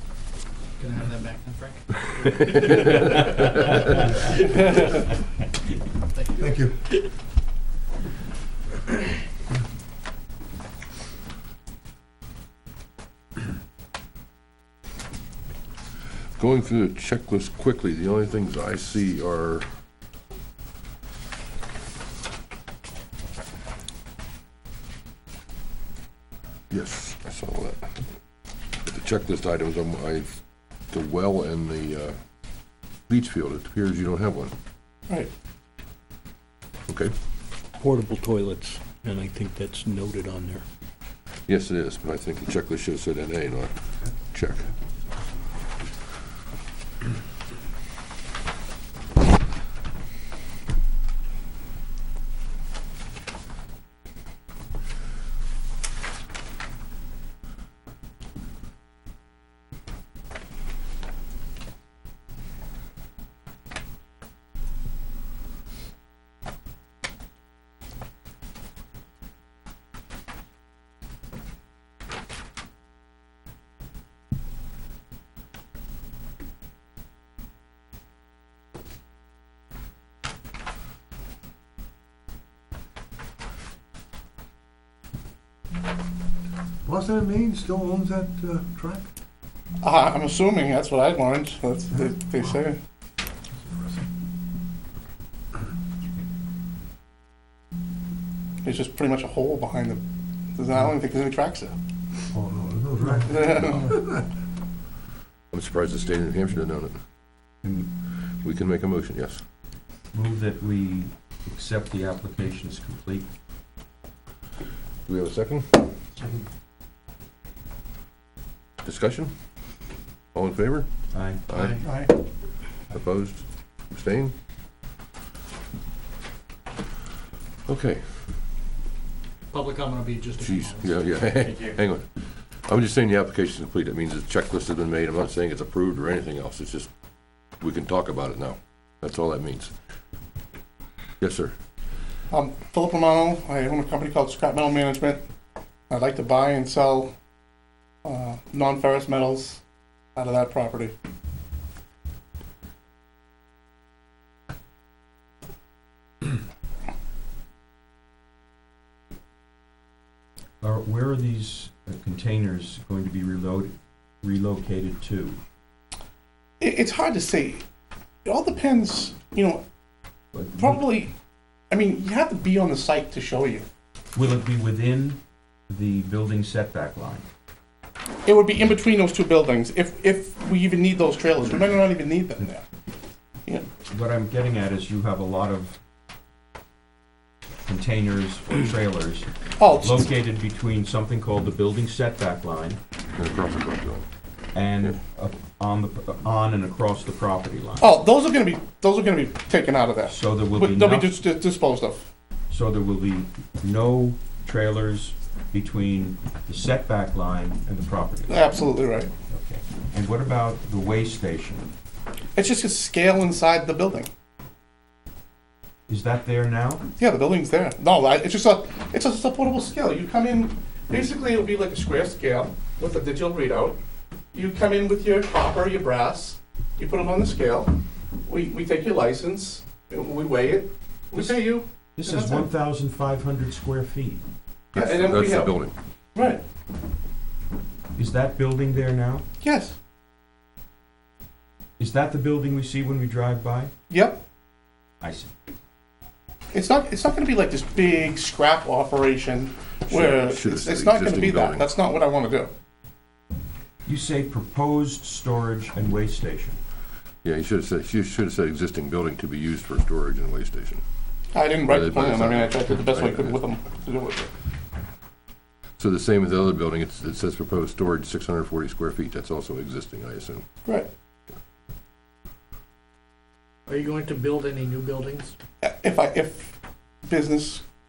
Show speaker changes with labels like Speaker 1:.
Speaker 1: Can I have that back then, Frank?
Speaker 2: Thank you.
Speaker 3: Going through the checklist quickly, the only things I see are Yes, I saw that. The checklist items, I'm- I, the well and the uh, beach field, it appears you don't have one.
Speaker 4: Right.
Speaker 3: Okay,
Speaker 4: Portable toilets, and I think that's noted on there.
Speaker 3: yes it is, but I think the checklist should have said NA, not check.
Speaker 2: Boston and Maine still owns that uh, track?
Speaker 5: Uh, I'm assuming that's what I learned. That's what they, they say. It's just pretty much a hole behind the. there's- I don't even think there's any tracks there.
Speaker 2: Oh, no, there's no track.
Speaker 3: I'm surprised the state of New Hampshire didn't own it. We can make a motion, yes.
Speaker 6: Move that we accept the application as complete.
Speaker 3: Do we have a second? Discussion? All in favor?
Speaker 6: Aye.
Speaker 3: Aye.
Speaker 5: Aye.
Speaker 3: Opposed? Abstained? Okay,
Speaker 1: Public comment will be just a few
Speaker 3: geez,
Speaker 1: moments.
Speaker 3: yeah, yeah, hang on. I'm just saying the application's complete, that means the checklist has been made, I'm not saying it's approved or anything else, it's just, we can talk about it now, that's all that means. Yes, sir,
Speaker 5: Um, Philip Romano. I own a company called Scrap Metal Management. I'd like to buy and sell uh, non-ferrous metals out of that property.
Speaker 6: Are, where are these uh, containers going to be reloaded, relocated to?
Speaker 5: It, it's hard to say. It all depends. You know,
Speaker 6: But
Speaker 5: probably. I mean, you have to be on the site to show you.
Speaker 6: Will it be within the building setback line?
Speaker 5: It would be in between those two buildings, if, if we even need those trailers, we might not even need them there.
Speaker 6: What I'm getting at is you have a lot of containers or trailers
Speaker 5: Oh, it's-
Speaker 6: located between something called the building setback line
Speaker 3: and across the front door.
Speaker 6: and uh, on the, on and across the property line.
Speaker 5: oh, those are gonna be, those are gonna be taken out of there,
Speaker 6: So there will be
Speaker 5: they'll be
Speaker 6: no,
Speaker 5: dis- dis- disposed of.
Speaker 6: so there will be no trailers between the setback line and the property line.
Speaker 5: Absolutely right.
Speaker 6: Okay. And what about the weigh station?
Speaker 5: It's just a scale inside the building.
Speaker 6: Is that there now?
Speaker 5: Yeah, the building's there. No, I- it's just a, it's just a portable scale. You come in, basically it'll be like a square scale with a digital readout. You come in with your copper, your brass, you put it on the scale, we, we take your license, we weigh it, we pay you.
Speaker 6: This
Speaker 5: Yeah,
Speaker 6: is
Speaker 5: that's it.
Speaker 6: one thousand five hundred square feet.
Speaker 5: Yeah,
Speaker 3: That's
Speaker 5: and then we
Speaker 3: that's the
Speaker 5: have-
Speaker 3: building.
Speaker 5: Right.
Speaker 6: Is that building there now?
Speaker 5: Yes,
Speaker 6: Is that the building we see when we drive by?
Speaker 5: yep.
Speaker 6: I see.
Speaker 5: It's not, it's not gonna be like this big scrap operation where,
Speaker 3: Should- should
Speaker 5: it's,
Speaker 3: have
Speaker 5: it's
Speaker 3: said
Speaker 5: not gonna
Speaker 3: existing
Speaker 5: be that,
Speaker 3: building.
Speaker 5: that's not what I wanna do.
Speaker 6: You say proposed storage and weigh station.
Speaker 3: Yeah, you should have said, you should have said existing building to be used for storage and waste station.
Speaker 5: I didn't write
Speaker 3: But
Speaker 5: the
Speaker 3: it- but
Speaker 5: plan,
Speaker 3: it's
Speaker 5: I mean, I
Speaker 3: not-
Speaker 5: tried to do the best
Speaker 3: I-
Speaker 5: I could
Speaker 3: I-
Speaker 5: with them to do it.
Speaker 3: So the same as the other building, it's, it says proposed storage, six hundred and forty square feet, that's also existing, I assume.
Speaker 5: Right,
Speaker 1: Are you going to build any new buildings?
Speaker 5: if I, if business